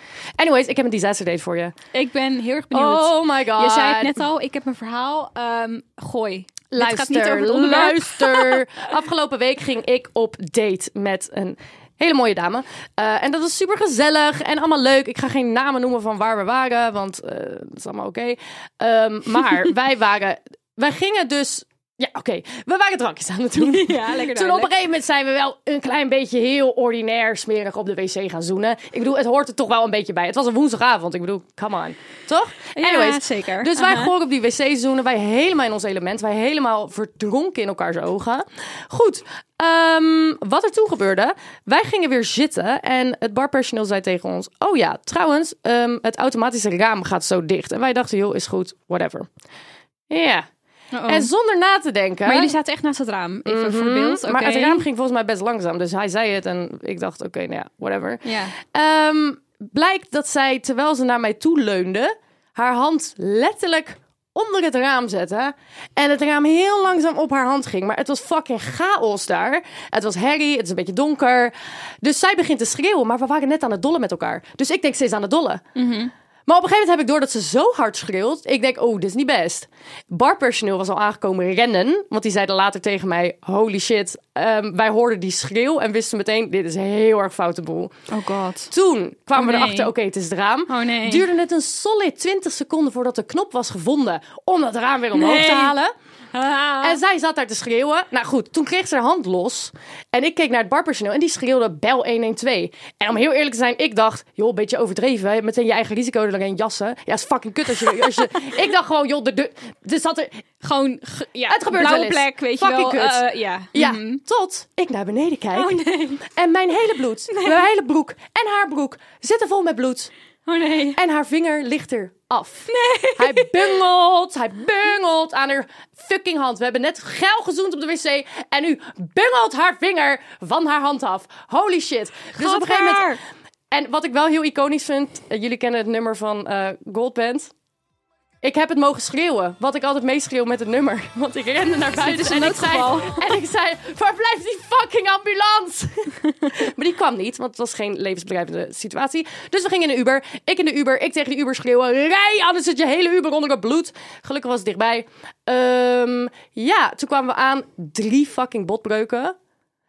Anyways, ik heb een disaster date voor je. Ik ben heel erg benieuwd. Oh my god. Je zei het net al, ik heb een verhaal. Ehm, gooi. Dit Luister, gaat niet over het onderwerp. luister. Afgelopen week ging ik op date met een hele mooie dame. Eh, en dat was super gezellig en allemaal leuk. Ik ga geen namen noemen van waar we waren, want eh, dat is allemaal oké. Ehm, maar wij waren, wij gingen dus. Ja, oké. We waren drankjes aan het doen. Ja, lekker Toen op een duidelijk. gegeven moment zijn we wel een klein beetje heel ordinair smerig op de wc gaan zoenen. Ik bedoel, het hoort er toch wel een beetje bij. Het was een woensdagavond. Ik bedoel, come on. Toch? Ja, Anyways, zeker. Dus wij Aha. gewoon op die wc zoenen. Wij helemaal in ons element. Wij helemaal verdronken in elkaars ogen. Goed. ehm, wat er toen gebeurde. Wij gingen weer zitten. En het barpersoneel zei tegen ons. Oh ja, trouwens. ehm, het automatische raam gaat zo dicht. En wij dachten, joh, is goed. Whatever. Ja. Uh-oh. En zonder na te denken. Oh. Maar jullie zaten echt naast het raam. Even voor beeld. Mhm. Maar oké. het raam ging volgens mij best langzaam. Dus hij zei het en ik dacht, oké, nou ja, whatever. Ja. Ehm, blijkt dat zij, terwijl ze naar mij toe leunde, haar hand letterlijk onder het raam zette. En het raam heel langzaam op haar hand ging. Maar het was fucking chaos daar. Het was herrie, het is een beetje donker. Dus zij begint te schreeuwen, maar we waren net aan het dollen met elkaar. Dus ik denk, ze is aan het dollen. Maar op een gegeven moment heb ik door dat ze zo hard schreeuwt. Ik denk, oh, dit is niet best. Barpersoneel was al aangekomen rennen. Want die zeiden later tegen mij, holy shit. ehm, wij hoorden die schreeuw en wisten meteen, dit is heel erg foute boel. Oh god. Toen kwamen Oh, we nee. erachter, oké, het is het raam. Oh, nee. Duurde het een solid 20 seconden voordat de knop was gevonden om dat raam weer omhoog Nee. te halen. Ah. En zij zat daar te schreeuwen. Nou goed, toen kreeg ze haar hand los. En ik keek naar het barpersoneel en die schreeuwde bel 112. En om heel eerlijk te zijn, ik dacht, joh, een beetje overdreven. Hè? Meteen je eigen risico er doorheen jassen. Ja, is fucking kut als je... Als je ik dacht gewoon, joh, de, de, dus zat er... Gewoon, ge- ja, Het gebeurt blauwe wel eens. plek, weet Fucking je wel. kut. Eh, ja. Ja, Mhm. tot ik naar beneden kijk. Oh nee, En mijn hele bloed, mijn hele broek en haar broek zitten vol met bloed. oh nee. En haar vinger ligt er af. Nee. Hij bungelt, hij bungelt aan haar fucking hand. We hebben net geil gezoend op de wc. En nu bungelt haar vinger van haar hand af. Holy shit. Dus op een gegeven moment... En wat ik wel heel iconisch vind... eh, jullie kennen het nummer van eh Goldband. Ik heb het mogen schreeuwen. Wat ik altijd meeschreeuw met het nummer. Want ik rende naar buiten is dus een en, ik zei, noodgeval. en ik zei... Waar blijft die fucking ambulance? Maar die kwam niet, want het was geen levensbedreigende situatie. Dus we gingen in de Uber. Ik in de Uber, ik tegen de Uber schreeuwen. Rij, anders zit je hele Uber onder het bloed. Gelukkig was het dichtbij. Ehm, ja, toen kwamen we aan. Drie fucking botbreuken.